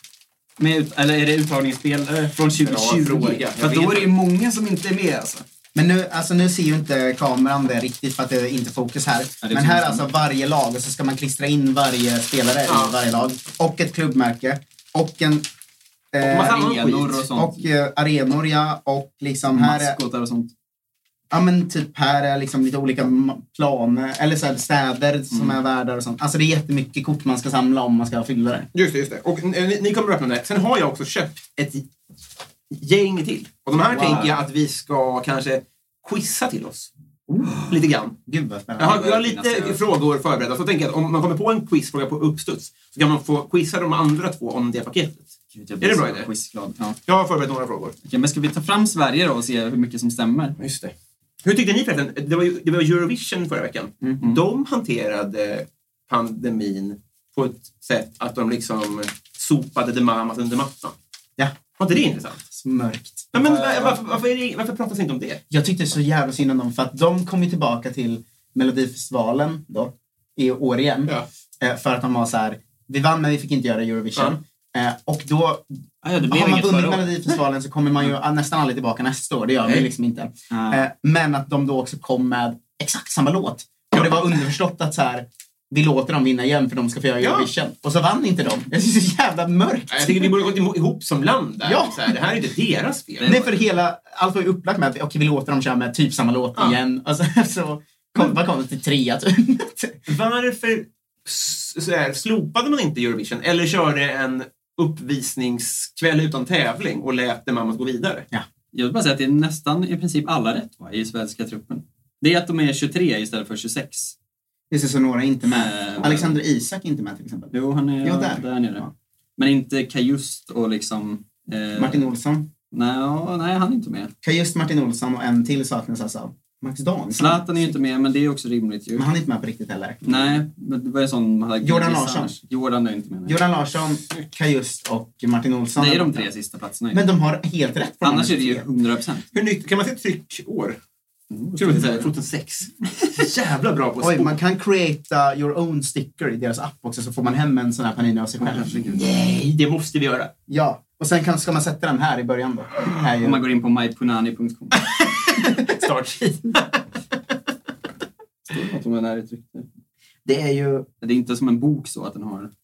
Med, ut- eller är det uttagningsspelare från 2020? fråga. Jag För vet då är det ju inte. många som inte är med alltså. Men nu, alltså nu ser ju inte kameran det riktigt för att det är inte fokus här. det är Men här är synd. alltså varje lag och så ska man klistra in varje spelare i varje lag. Och ett klubbmärke. Och en... massa Eh, annat skit. Arenor och sånt. och eh, arenor ja, och liksom här är, Maskotar och sånt. ja men typ här är liksom lite olika ma- planer, eller så här städer som är värdar och sånt. Alltså det är jättemycket kort man ska samla om man ska fylla det. Just det, just det. Och eh, ni, ni kommer att öppna det. Sen har jag också köpt ett gäng till. Och de här Wow. tänker jag att vi ska kanske quizza till oss. Lite grann. Gud vad spännande. Jag har, jag har Det finns, lite ja. frågor förberedda. Så tänker jag att om man kommer på en quizfråga på uppstuds så kan man få quizza de andra två om det paketet. Gud, jag Är blir det så bra idé? Quizglad. Ja. Jag har förberett några frågor. Okej, men ska vi ta fram Sverige då och se hur mycket som stämmer? Just det. Hur tyckte ni förresten? Det var, ju- det var Eurovision förra veckan. De hanterade pandemin på ett sätt att de liksom sopade The Mamas under mattan. Ja, Var inte det intressant? mörkt. Ja, men va- varför, varför, är det, varför pratas inte om det? Jag tyckte så jävla synd om dem för att de kom ju tillbaka till Melodifestivalen då, i år igen. Ja. Eh, För att de var så här, vi vann men vi fick inte göra Eurovision. Eh, Och då, Ah, ja, det blev har man inget vunnit förra året. Melodifestivalen så kommer man ju ah, nästan aldrig tillbaka nästa år. Det gör man ju Nej. liksom inte. Ah. Eh, Men att de då också kom med exakt samma låt. Och det var underförstått att så här, vi låter dem vinna igen för de ska få göra Ja. Eurovision. Och så vann inte de. Jag tycker det är så jävla mörkt. Nej, Jag tycker vi borde gått imo- ihop som land där. Ja. Så här, det här är inte deras fel. Nej, för hela, allt var ju upplagt med att okej, vi låter dem köra med typ samma låt Ja. igen. Och så, så Mm. kom, vad kom det till trea typ? Varför s- så här, slopade man inte Eurovision eller körde en uppvisningskväll utan tävling och lät The Mamas gå vidare? Jag vill bara säga att det är nästan i princip alla rätt va, i svenska truppen. Det är att de är 23 istället för 26. Just det, så några är inte Eh, med. Alexander Isak är inte med till exempel. Jo, han är Jo, där. nere. Ja. Men inte Kajust och liksom... Eh, Martin Olsson. Nej, nej, han är inte med. Kan just Martin Olsson och en till saknas alltså. Max Danielsson. Zlatan är ju inte med, men det är också rimligt ju. Men han är inte med på riktigt heller. Nej, men det var ju sån man hade Jordan gissat Larsson. annars. Jordan är inte med. nej. Jordan Larsson, Kajust och Martin Olsson. Det är de tre sista platserna ju. Men de har helt rätt på de Annars här är det ju tre. 100 procent. Hur nytt, kan man säga tryckår? Tror du att det är så här 2006? Jävla bra på Oj, spår. man kan creata your own sticker i deras app också så får man hem en sån här Panini av sig själv. Nej, det måste vi göra. Ja, och sen kan, ska man sätta den här i början då. Här är Om man ju. går in på mypunani.com. Startsheet. Att de är nära tryckt nu. Det är ju... Det är inte som en bok så att den har...